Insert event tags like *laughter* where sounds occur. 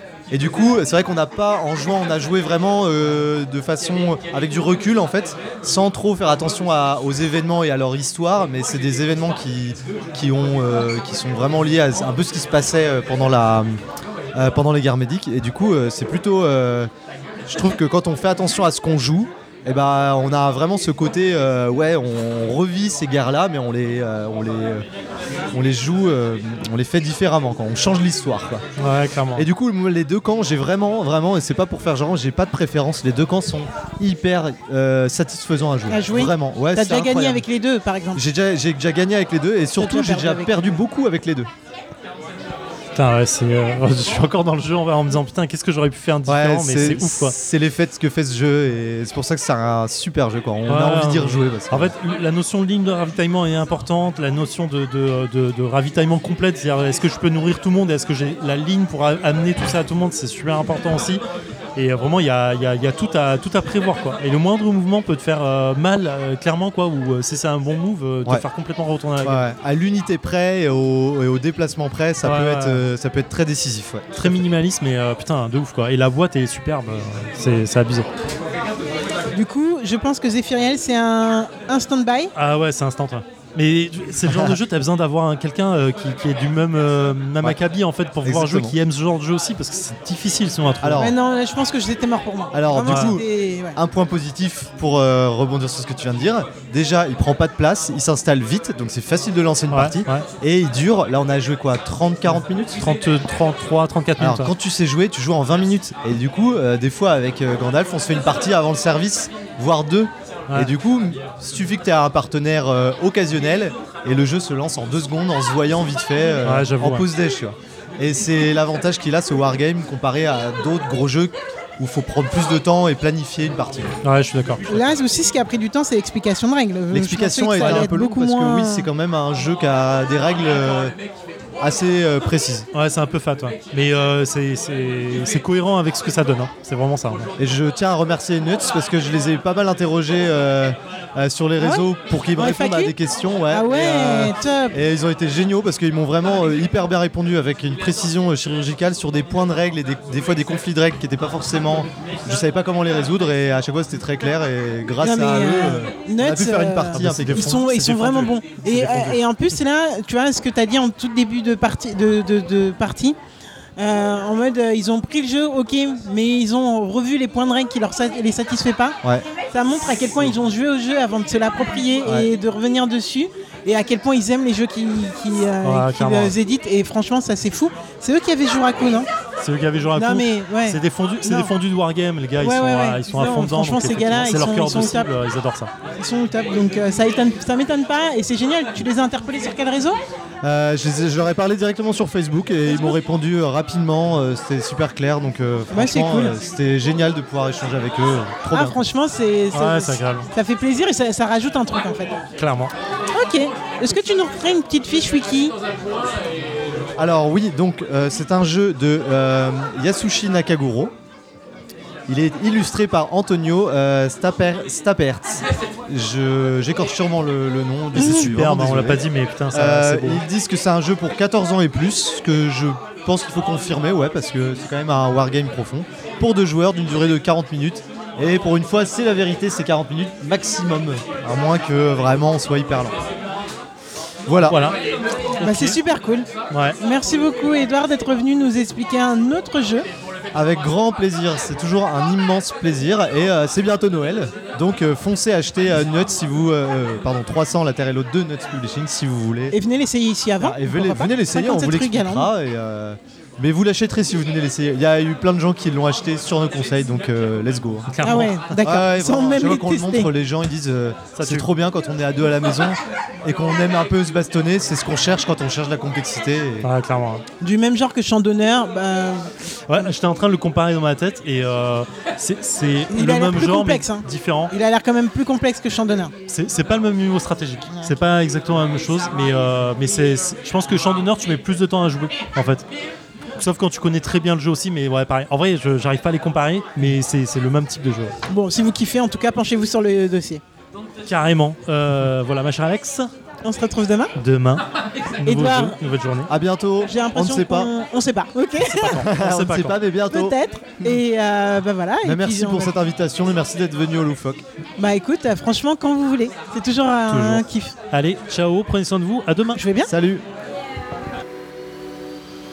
Et du coup, c'est vrai qu'on n'a pas, en jouant, on a joué vraiment euh, de façon avec du recul en fait, sans trop faire attention à- aux événements et à leur histoire, mais c'est des événements qui, qui, ont, euh, qui sont vraiment liés à un peu ce qui se passait euh, pendant, la, euh, pendant les guerres médiques. Et du coup, euh, c'est plutôt. euh, je trouve que quand on fait attention à ce qu'on joue, eh ben, on a vraiment ce côté, euh, ouais, on revit ces guerres-là, mais on les, euh, on les, euh, on les joue, euh, on les fait différemment, quand on change l'histoire. quoi. Ouais, clairement. Et du coup, moi, les deux camps, j'ai vraiment, vraiment, et c'est pas pour faire genre, j'ai pas de préférence. Les deux camps sont hyper euh, satisfaisants à jouer. À jouer Vraiment. Ouais, T'as c'est déjà gagné incroyable. avec les deux, par exemple. J'ai déjà, j'ai déjà gagné avec les deux, et surtout, déjà j'ai déjà perdu avec perdu beaucoup avec les deux. Putain, ouais, c'est, euh, *laughs* je suis encore dans le jeu en, en me disant putain, qu'est-ce que j'aurais pu faire différent, mais c'est ouf quoi. C'est l'effet de ce que fait ce jeu, et c'est pour ça que c'est un super jeu, quoi. On a Ouais, envie d'y ouais. rejouer. Parce que- En fait, la notion de ligne de ravitaillement est importante, la notion de, de- de- de ravitaillement complète, c'est-à-dire est-ce que je peux nourrir tout le monde, est-ce que j'ai la ligne pour a- amener tout ça à tout le monde, c'est super important aussi. Et euh, vraiment, il y a, il y a- il y a tout, à, tout à prévoir. quoi. Et le moindre mouvement peut te faire euh, mal, euh, clairement, quoi, ou euh, si c'est un bon move, euh, te Ouais. faire complètement retourner à la Ouais, ouais. À l'unité près et au, et au déplacement près, ça, Ouais, peut ouais. être, euh, ça peut être très décisif. ouais. Très minimaliste, mais euh, putain, de ouf quoi. Et la boîte est superbe, euh, c'est c'est abusé. Du coup, je pense que Zephyriel, c'est un, un stand-by. Ah ouais, c'est instant. ouais. Mais c'est le genre de jeu, t'as besoin d'avoir un- quelqu'un euh, qui, qui est du même, euh, même Ouais. acabit en fait pour pouvoir jouer, Exactement. qui aime ce genre de jeu aussi, parce que c'est difficile sinon à trouver. Alors, Ouais, non, là, je pense que j'étais mort pour moi. Alors, du Vraiment, coup, c'était- ouais. Un point positif pour euh, rebondir sur ce que tu viens de dire. Déjà, il prend pas de place, il s'installe vite, donc c'est facile de lancer une Ouais, partie. ouais. Et il dure, là on a joué quoi 30-40 minutes 30, 33, 34 Alors euh, minutes. ouais. quand tu sais jouer, tu joues en 20 minutes. Et du coup, euh, des fois avec euh, Gandalf, on se fait une partie avant le service, voire deux. Ouais. Et du coup, il suffit que tu aies un partenaire euh, occasionnel et le jeu se lance en deux secondes en se voyant vite fait euh, Ouais, j'avoue, en ouais. pause déj. tu vois. Et c'est l'avantage qu'il a ce wargame comparé à d'autres gros jeux où faut prendre plus de temps et planifier une Euh, partie. Ouais, je suis d'accord. Là aussi, ce qui a pris du temps, c'est l'explication de règles. Je L'explication a pensais que été ça allait un être peu longue beaucoup parce que moins- oui, c'est quand même un jeu qui a des règles euh, assez euh, précises. Ouais, c'est un peu fat, ouais. Mais euh, c'est- c'est c'est cohérent avec ce que ça donne. hein. C'est vraiment ça. ouais. Et je tiens à remercier Nuts parce que je les ai pas mal interrogés euh, euh, sur les Ah ouais réseaux pour qu'ils me Dans les répondent à FAQ? des questions. ouais. Ah Et, euh, ouais, top. Et ils ont été géniaux parce qu'ils m'ont vraiment euh, hyper bien répondu avec une précision euh, chirurgicale sur des points de règles et des, des fois des conflits de règles qui n'étaient pas forcément. Je savais pas comment les résoudre et à chaque fois c'était très clair et grâce Non, mais, à eux, euh, euh, on a pu Nuts, faire une euh, Ah, partie bah, un c'est peu. défendu. Ils sont, ils C'est sont vraiment bons. défendu. C'est Et, euh, défendu. et en plus, là, tu vois, ce que tu as dit en tout début de partie, de, de, de partie euh, en mode, euh, ils ont pris le jeu, ok, mais ils ont revu les points de règle qui leur sa- les satisfait pas. Ouais. Ça montre à quel point ils ont joué au jeu avant de se l'approprier Ouais. et de revenir dessus. Et à quel point ils aiment les jeux qui, qui, euh, Ouais, qui clairement. les éditent. Et franchement, ça c'est fou. C'est eux qui avaient Juraku, non C'est eux qui avaient joué à Non, coup. mais ouais. C'est défendu, c'est Non. défendu de Wargame, les gars. ils, Ouais, sont ouais, à, ouais. ils sont à Non, fond dedans. franchement, donc ces effectivement, gars-là, c'est ils leur sont- cœur ils sont de au top. cible. euh, Ils adorent ça. Ils sont au top. Donc euh, ça étonne- ça m'étonne pas. Et c'est génial. Tu les as interpellés sur quel réseau Euh, je, les ai- je leur ai parlé directement sur Facebook et ils m'ont répondu euh, rapidement. euh, c'était super clair, donc euh, Bah, c'est franchement, cool. euh, c'était génial de pouvoir échanger avec eux. euh, Trop Ah, bien. franchement, c'est. c'est- Ouais, c'est agréable. Ça fait plaisir et ça, ça rajoute un truc en fait. *laughs* Clairement. Ok. Est-ce que tu nous ferais une petite fiche wiki Alors oui, donc euh, c'est un jeu de euh, Yasushi Nakaguro Il est illustré par Antonio euh, Staper- Stapertz. Je- J'écorche sûrement le, le nom. Mais c'est Je suis superbe, hein, vraiment on l'a désolé. pas dit, mais putain, ça, Euh, c'est beau. ils disent que c'est un jeu pour 14 ans et plus, ce que je pense qu'il faut confirmer, ouais, parce que c'est quand même un wargame profond, pour deux joueurs d'une durée de 40 minutes. Et pour une fois, c'est la vérité, c'est 40 minutes maximum, à moins que vraiment on soit hyper lent. Voilà. Voilà. Bah, c'est super cool. Ouais. Merci beaucoup, Edouard, d'être venu nous expliquer un autre jeu. avec grand plaisir, c'est toujours un immense plaisir, et euh, c'est bientôt Noël, donc euh, foncez acheter euh, Nuts si vous, euh, pardon, 300 la Terre et l'autre 2 Nuts Publishing si vous voulez. Et venez l'essayer ici avant. Ah, et pourquoi venez, pas. venez l'essayer, on vous 57 rue Galland. l'expliquera. et, euh, mais vous l'achèterez si vous venez l'essayer. Il y a eu plein de gens qui l'ont acheté sur nos conseils, donc euh, let's go. hein. Ah Clairement. ouais, d'accord. Ah ouais, Sans vraiment, même chaque les fois qu'on le tester. montre, les gens ils disent euh, Ça c'est tue. trop bien quand on est à deux à la maison et qu'on aime un peu se bastonner. C'est ce qu'on cherche quand on cherche la complexité. et- Ouais, clairement. hein. Du même genre que Chandonneur, bah, Ouais, j'étais en train de le comparer dans ma tête et euh, c'est c'est Il le a l'air même plus genre complexe, mais hein. différent. il a l'air quand même plus complexe que Chandonneur. C'est c'est pas le même niveau stratégique. C'est pas exactement la même chose, mais euh, mais c'est c'est- je pense que Champ d'honneur tu mets plus de temps à jouer en fait. Sauf quand tu connais très bien le jeu aussi, mais ouais, pareil. En vrai, je- j'arrive pas à les comparer, mais c'est c'est le même type de jeu. Bon, si vous kiffez, en tout cas, penchez-vous sur le dossier. Carrément. Euh, voilà, ma chère Alex, On se retrouve demain. demain, nouveau Edouard. jeu, nouvelle journée. À bientôt. J'ai On ne l'impression sait pas. qu'on- On sait pas. Ok. *laughs* on ne pas sait quand. pas, mais bientôt. Peut-être. Et euh, bah voilà. et Mais puis, Ben, merci on pour va- cette invitation et merci d'être venu au Loufoque. Bah écoute, euh, franchement, quand vous voulez. C'est toujours un Toujours. kiff. Allez, ciao, prenez soin de vous, à demain. Je vais bien. Salut.